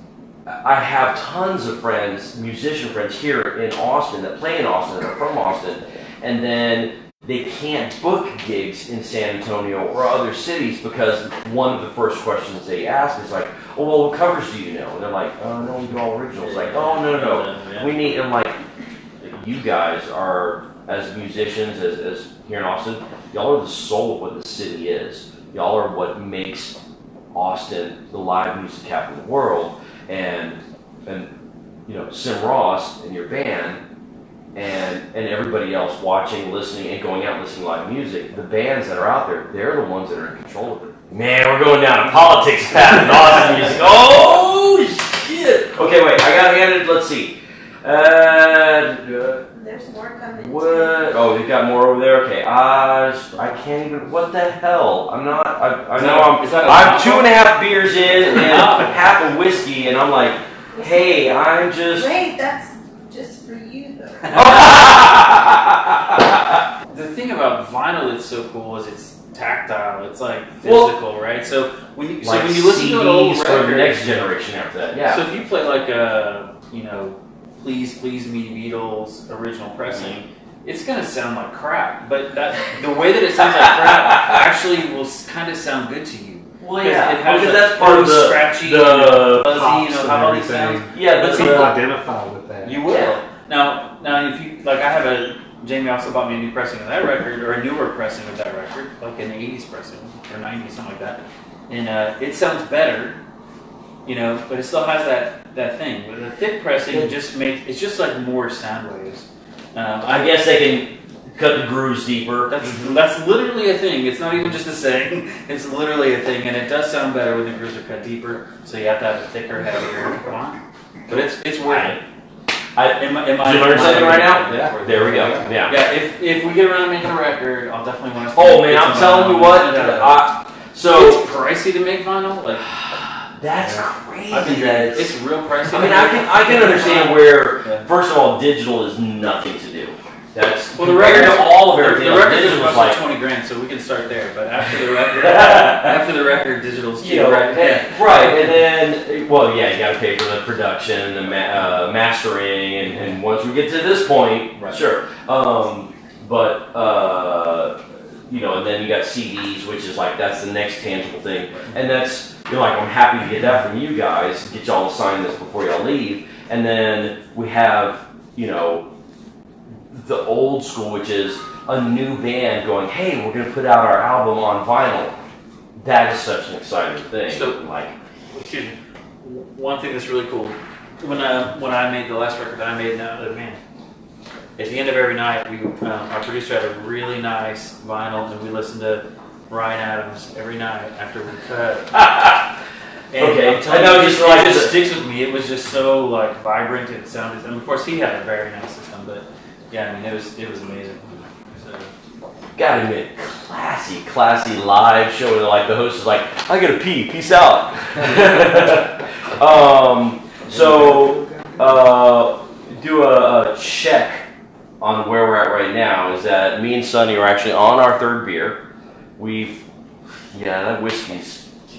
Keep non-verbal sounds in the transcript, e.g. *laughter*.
I have tons of friends, musician friends here in Austin that play in Austin that are from Austin, and then they can't book gigs in San Antonio or other cities because one of the first questions they ask is like, "Oh, well, what covers do you know?" And they're like, "Oh, no, we do all originals." Like, "Oh, no, no, no, we need." I'm like, "You guys are as musicians, as, as here in Austin, y'all are the soul of what the city is. Y'all are what makes Austin the live music capital of the world." and and you know Sim Ross and your band and and everybody else watching, listening, and going out and listening to live music, the bands that are out there, they're the ones that are in control of it. Man, we're going down a politics path in Austin music. *laughs* Oh shit! Okay, wait, I got handed. Let's see. Uh, There's more coming. what? Oh, you got more over there. Okay, uh, I can't even. What the hell? I'm not. I, I Is know that a- I'm. is that a I'm two and a half beers in *laughs* and half a whiskey, and I'm like, hey, I'm just. Wait, that's just for you though. *laughs* The thing about vinyl that's so cool is it's tactile. It's like Well- physical, right? So when you so when you listen to an old CDs for the next generation after that. Yeah. So if you play like a you know, please please me Beatles original pressing. Mm-hmm. It's gonna sound like crap, but that the way that it sounds like crap actually will kind of sound good to you. Well, yeah, it has because a that's part of the scratchy, the fuzzy, you know and how all these everything. sounds. yeah, But the, see, People identify with that. You will. Yeah. Now, now, if you like, I have a Jamie also bought me a new pressing of that record, or a newer pressing of that record, like an '80s pressing or '90s, something like that, and uh, it sounds better, you know, but it still has that that thing. But the thick pressing Yeah. just makes it's just like more sound waves. Um, I guess they can cut the grooves deeper. that's that's literally a thing. It's not even just a saying. *laughs* It's literally a thing, and it does sound better when the grooves are cut deeper. So you have to have a thicker, heavier line. But it's it's worth it. I, In my, in my, Did you learn in something right now? opinion, it's worth it. there we go. Yeah. Yeah, if, if we get around to making a record, I'll definitely want oh, to. Oh man, I'm telling you what. I, so it's pricey to make vinyl. Like *sighs* that's Yeah. crazy. I've been, that it's- it's real pricey. I mean, I can I can understand where Yeah. first of all, digital is nothing to do. That's Well, the record- to all of everything. the record is roughly like twenty grand, so we can start there. But after the record, *laughs* after the record, digital's cheap, you know, right? and- right, and then well, yeah, you got to pay for the production, the ma- uh, mastering, and, and once we get to this point, Right. sure. Um, but uh, you know, and then you got CDs, which is like that's the next tangible thing, and that's you're like I'm happy to get that from you guys, get y'all to sign this before y'all leave, and then we have you know the old school, which is a new band going, hey, we're gonna put out our album on vinyl. That is such an exciting thing. So- like, Excuse me. One thing that's really cool when I when I made the last record that I made now, uh, man. At the end of every night, we um, our producer had a really nice vinyl, and we listened to Ryan Adams every night after we cut. *laughs* And Okay, I'm telling I know, you, just, like it just sticks with me. It was just so like vibrant. It sounded, and of course he had a very nice system, but yeah, I mean it was it was amazing. So, gotta admit, classy, classy live show. where, Like the host is like, I gotta pee, peace out. *laughs* um, so uh, do a, a check on where we're at right now. Is that me and Sonny are actually on our third beer. We've, yeah, that whiskey's